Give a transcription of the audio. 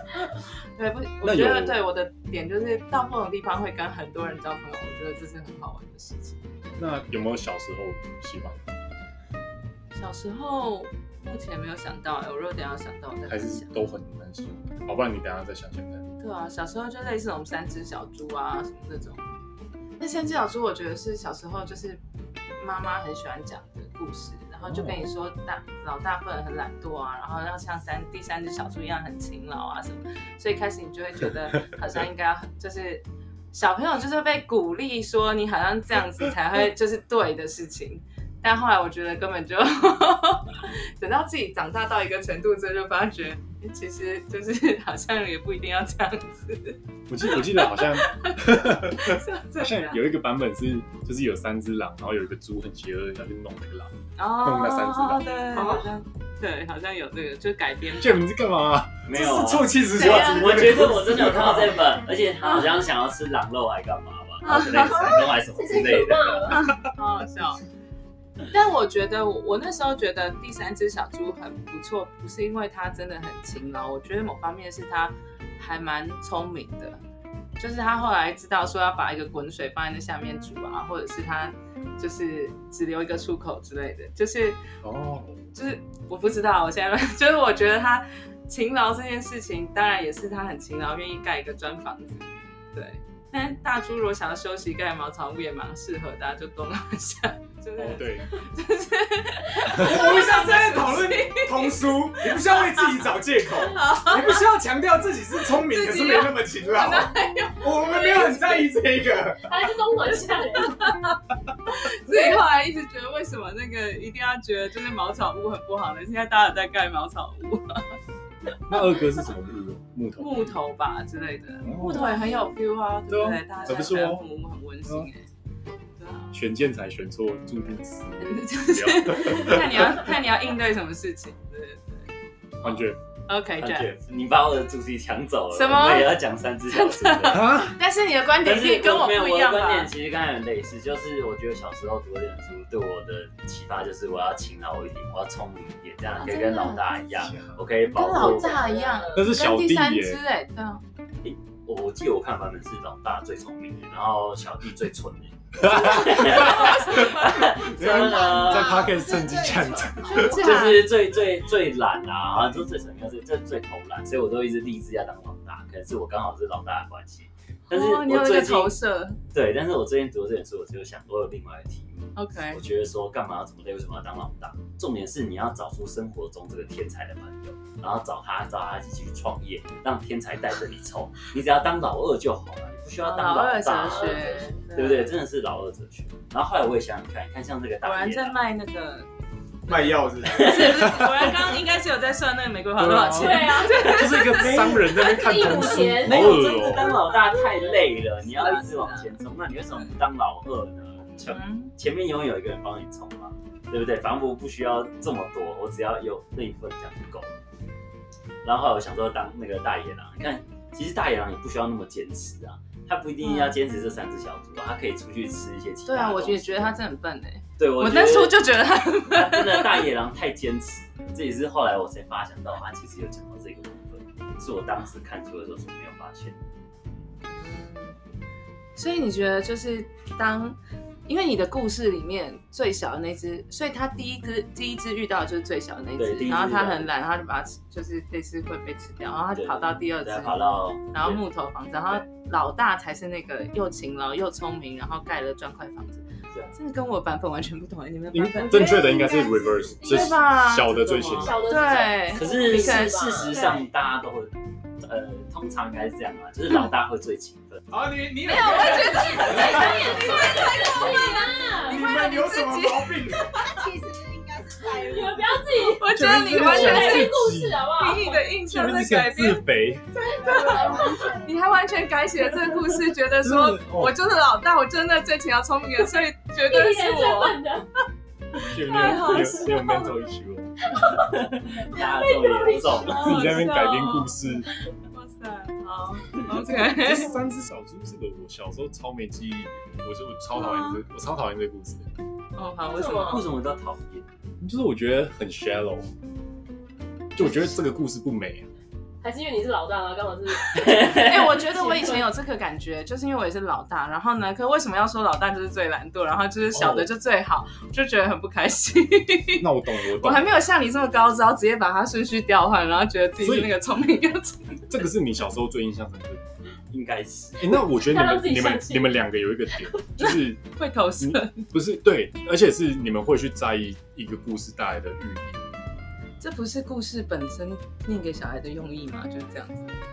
对，不，我那觉有得对我的点就是到不同地方会跟很多人交朋友，我觉得这是很好玩的事情。那有没有小时候喜欢？小时候目前没有想到，哎我如果等一下想到我再还分是享。都很难喜欢？好，不然你等一下再想想看。对啊，小时候就类似那种三只小猪啊什么这种。那三只小猪，我觉得是小时候就是妈妈很喜欢讲的故事，然后就跟你说大老大不能很懒惰啊，然后要像三第三只小猪一样很勤劳啊什么，所以开始你就会觉得好像应该要就是小朋友就是会被鼓励说你好像这样子才会就是对的事情，但后来我觉得根本就 等到自己长大到一个程度之后，就发觉诶 其实就是 好像也不一定要这样子。我记我记得好像啊好好像有一个版本是，就是有三只狼，然后有一个猪很邪恶要去弄那个狼，哦，那三只吧对，好像对，好像有这个，就改编。这你是干嘛、没有啊这是臭气之对下啊，我觉得我真的有看到这本，而且他好像想要吃狼肉还干嘛吧，然后之类的羊肉啊还是什么之类的。好好笑。但我觉得我我那时候觉得第三只小猪很不错，不是因为它真的很勤劳，我觉得某方面是它还蛮聪明的，就是它后来知道说要把一个滚水放在那下面煮啊，或者是它就是只留一个出口之类的，就是哦，就是我不知道，我现在乱 就是我觉得他勤劳这件事情，当然也是他很勤劳，愿意盖一个砖房子，对。但大猪如果想要休息盖茅草屋也蛮适合的啊、就动一下，就是、哦对，就是。我们现在在讨 论通书，你不需要为自己找借口，你不需要强调自己是聪明，可是没那么勤劳。我们没有很在意这个，他是中文下啊来的，所以后来一直觉得为什么那个一定要觉得就是茅草屋很不好呢？现在大家有在盖茅草屋，那二哥是什么木木头？木头吧之类的，木头也很有 feel 啊，对不对？大家很不现错在盖哦木屋很温馨哎、对啊。 选建材选错，注定死。就是 看你要看你要应对什么事情。对对对幻觉，OK，这样。你把我的主题抢走了，什么我也要讲三只小猪的。 啊，但是你的观但点是可以跟我我没有不一的样观点吧？其实刚才很类似，就是我觉得小时候读这本书对我的启发就是我要勤劳一点，我要聪明一点，这样可以跟老大一样，我可以保护我。那是小跟弟第三只耶，哎，对 啊，我我记得我看版本是老大最聪明的，然后小弟最蠢的。 真的啊在 Pocket 趁机抢着。这就样是最最最懒啊，就最蠢，就是最最偷懒，所以我都一直立志要当老大，可能是我刚好是老大的关系。但是哦你有我一最个近、投射对，但是我最近读了这本书，我就想我有另外一个题目， ，OK 我。觉得说干嘛要这么累，为什么要当老大？重点是你要找出生活中这个天才的朋友，然后找他找他一起去创业，让天才带着你冲。你只要当老二就好了，你不需要当老二大哲。学，对不对？真的是老二哲学。然后后来我也想想看，你看像这个大果然业大在卖那 个，卖药是不是？不是不是，果然刚刚应该是有在算那个玫瑰花多少对钱。啊，就是一个商人在那边看童书，没好有，恶哎真的当哦。老大太累了，你要一直往前冲。那你为什么不当老二呢？前嗯，前面永远有一个人帮你冲嘛，对不对？反正我不需要这么多，我只要有那一份这样就够了。然后后来我想说当那个大野狼，你看，其实大野狼也不需要那么坚持啊，他不一定要坚持这三只小猪啊，他可以出去吃一些其他对啊，我东西也觉得他，真的很笨哎，对我我觉得那时 候就觉得他他真的大野狼太 坚持，这也是后来我才发现到，他其实有讲到这个部分，是我当时看书的时候所没有发现的。所以你觉得就是当，因为你的故事里面最小的那只，所以他第一只第一只遇到的就是最小的那对第只，一只然后他很懒，他就把它吃，就是这次会被吃掉，然后他就对跑到第二只，再跑到然后木头房子，然后老大才是那个又勤劳又聪明，然后盖了砖块房子，这样。真的跟我版本完全不同，你们的应版本正确的应该是应该是 reverse，应这该是对吧小的最新真版。的吗小的对，可是应该是事事实上，大家都会，呃，通常应该是这样啊，就是老大会最勤奋。啊，你你没有，我觉得哎啊你们有什么毛病？其实应该是在于你们不要自己我觉得你完讲全是一些故事好不 好？比你的印象在是想改变，肥，你还完全改写了这个故事，觉得说真的我就是老大，我就是那最勤劳聪明的，所以绝对一是 脸我。笨的，有没太有好有笑有 mental issue？哦大家 都严重。自己在那边改编故事。哇塞， 好这，OK，三只小猪是个我小时候超没记忆，我是我超讨厌这，我超讨厌这个故事。哦好，为为什什么？ 么为什么叫讨厌？就是我觉得很 shallow，就我觉得这个故事不美啊。还是因为你是老大啊？刚好 是哎、我觉得我以前有这个感觉，就是因为我也是老大，然后呢，可为什么要说老大就是最懒惰，然后就是小的就最好，就觉得很不开 心。那我懂，我我懂还，没有像你这么高招，直接把它顺序调换，然后觉得自己所是以那个聪明 又聪这个是你小时候最印象深刻的。应该是哎，那我觉得你他让们自己你们相信你们两个有一个点，就是会投射。不是对，而且是你们会去在意一个故事带来的寓意。这不是故事本身念给小孩的用意吗？就是这样子。